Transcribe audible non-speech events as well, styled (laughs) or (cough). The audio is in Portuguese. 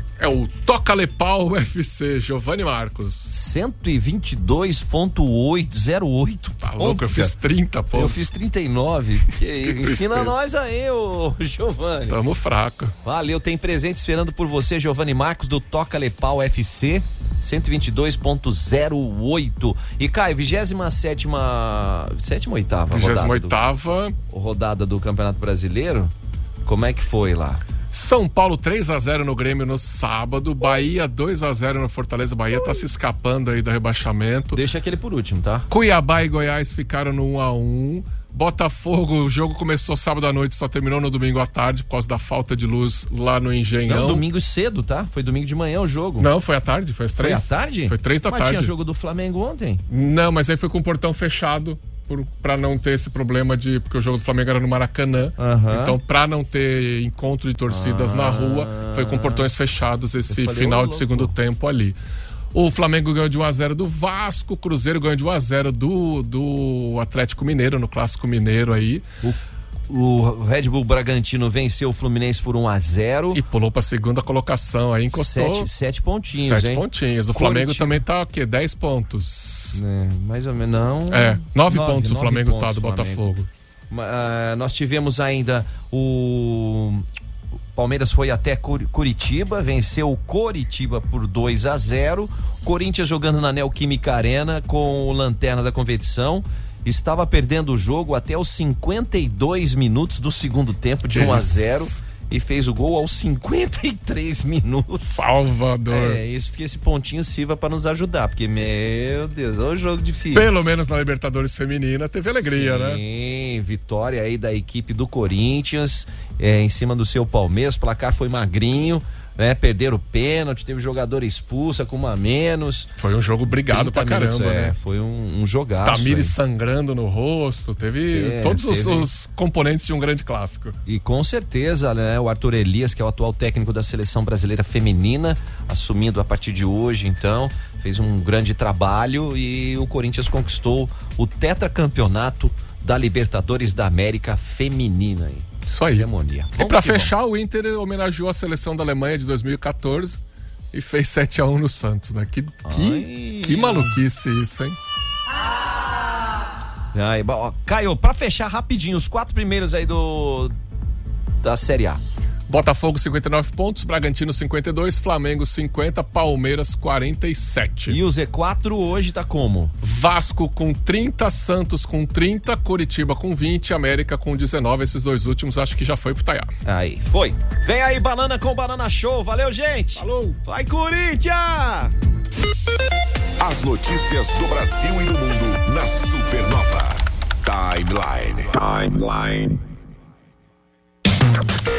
É o Toca Lepau UFC, Giovanni Marcos. 122.808. Tá louco, eu fiz 30 pontos. Eu fiz 39. Que (laughs) isso? Ensina nós aí, ô Giovanni. Tamo fraco. Valeu, tem presente esperando por você, Giovanni Marcos, do Toca Lepau FC. 122.08. E Caio, 27 sétima oitava rodada. 28 Do, rodada do Campeonato Brasileiro. Como é que foi lá? São Paulo 3 a 0 no Grêmio no sábado, Bahia 2 a 0 no Fortaleza. Bahia tá se escapando aí do rebaixamento. Deixa aquele por último, tá? Cuiabá e Goiás ficaram no 1 a 1. Botafogo, o jogo começou sábado à noite, só terminou no domingo à tarde por causa da falta de luz lá no Engenhão. Não, domingo cedo, tá? Foi domingo de manhã o jogo. Não, foi à tarde, foi às Foi três. à tarde? Foi três da Mas tarde. tinha jogo do Flamengo ontem. Não, mas aí foi com o portão fechado por, pra não ter esse problema de. Porque o jogo do Flamengo era no Maracanã. Aham. Então, pra não ter encontro de torcidas na rua, foi com portões fechados esse falei, final de segundo tempo ali. O Flamengo ganhou de 1x0 do Vasco, o Cruzeiro ganhou de 1x0 do, do Atlético Mineiro, no Clássico Mineiro aí. O Red Bull Bragantino venceu o Fluminense por 1 a 0 E pulou pra segunda colocação aí, encostou. Sete, sete pontinhos, Sete hein? pontinhos. O Flamengo também tá o quê? 10 pontos. É, mais ou menos, não. É, nove Nove, pontos o nove Flamengo pontos tá do o. Botafogo. Ah, nós tivemos ainda o o Palmeiras foi até Cur- Curitiba, venceu o Coritiba por 2 a 0. Corinthians jogando na Neoquímica Arena com o lanterna da competição. Estava perdendo o jogo até os 52 minutos do segundo tempo de Que 1 a isso. 0 e fez o gol aos 53 (laughs) minutos. Salvador. É, isso que esse pontinho sirva para nos ajudar, porque meu Deus, é um jogo difícil. Pelo menos na Libertadores Feminina teve alegria, né? Sim, vitória aí da equipe do Corinthians é, em cima do seu Palmeiras. O placar foi magrinho, né? Perderam o pênalti, teve jogador expulsa com uma a menos. Foi um jogo brigado 30 pra minutos, caramba, é, né? Foi um, um jogaço. Tamires sangrando no rosto, teve É, todos os, teve. os componentes de um grande clássico. E com certeza, né, o Arthur Elias, que é o atual técnico da seleção brasileira feminina, assumindo a partir de hoje, então, fez um grande trabalho e o Corinthians conquistou o tetracampeonato da Libertadores da América Feminina. aí. Isso aí. Hegemonia. E vamos. fechar, o Inter homenageou a seleção da Alemanha de 2014 e fez 7x1 no Santos, né? Que, que, que maluquice isso, hein? Aí, bom, ó, Caio, pra fechar rapidinho, os quatro primeiros aí do da Série A. Botafogo 59 pontos, Bragantino 52, Flamengo 50, Palmeiras 47. E o Z4 hoje tá como? Vasco com 30, Santos com 30, Curitiba com 20, América com 19. Esses dois últimos acho que já foi pro Taiá. Aí, foi. Vem aí, Banana com Banana Show. Valeu, gente. Falou. Vai, Corinthians! As notícias do Brasil e do mundo na Supernova. Timeline. Timeline.